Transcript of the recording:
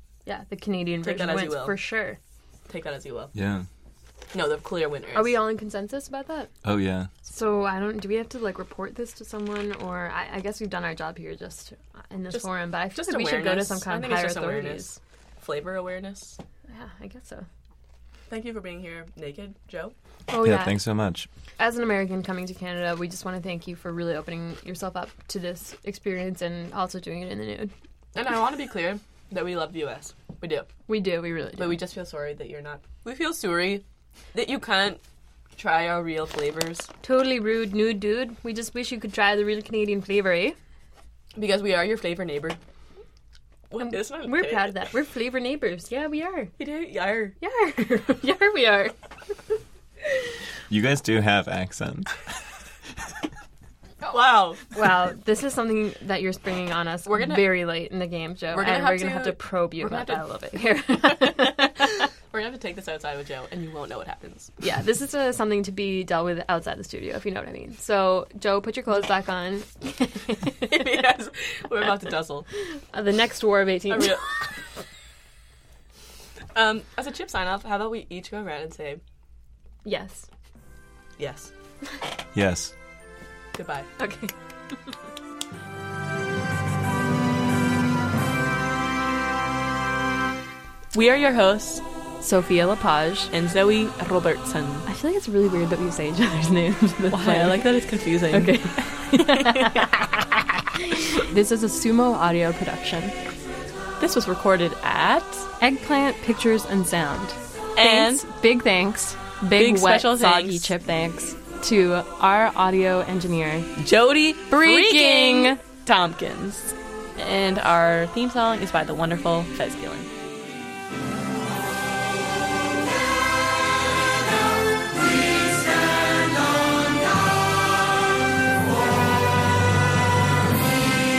yeah, the Canadian Take that version as you wins will. for sure. Take that as you will. Yeah. No, the clear winners. Are we all in consensus about that? Oh yeah. So I don't. Do we have to like report this to someone, or I, I guess we've done our job here just uh, in this Just- forum? But I feel just like we should go to awareness. some I kind of think it's higher just awareness. authorities. Flavor awareness. Yeah, I guess so. Thank you for being here, naked Joe. Oh yeah. yeah. Thanks so much. as an American coming to Canada, we just want to thank you for really opening yourself up to this experience and also doing it in the nude. And I want to be clear that we love the U.S. We do, We do, we really do. but we just feel sorry that you're not. We feel sorry that you can't try our real flavors totally rude nude dude. We just wish you could try the real Canadian flavor, eh? because we are your flavor neighbor. What is not We're proud of that. We're flavor neighbors. Yeah, we are. We do. Yeah. Yeah, yeah, we are. You guys do have accents. Oh, Wow. Wow, this is something that you're springing on us we're gonna- very late in the game, Joe, We're gonna and have we're gonna to- have to probe you we're gonna about that a have little bit here. We're gonna have to take this outside with Joe, and you won't know what happens. yeah, this is uh, something to be dealt with outside the studio, if you know what I mean. So, Joe, put your clothes back on. because we're about to tussle. Uh, the next War of 18. A real- um, as a chip sign off, how about we each go around and say yes. yes, yes. goodbye. Okay. We are your hosts Sophia Lepage. and Zoe Robertson. I feel like it's really weird that we say each other's names. Why? I like that it's confusing. Okay. this is a Sumo Audio production. This was recorded at Eggplant Pictures and Sound. and Thanks, big thanks, big, Big wet special soggy thanks. chip thanks to our audio engineer Jody Freaking Freaking Tompkins. And our theme song is by the wonderful Fez Gillen.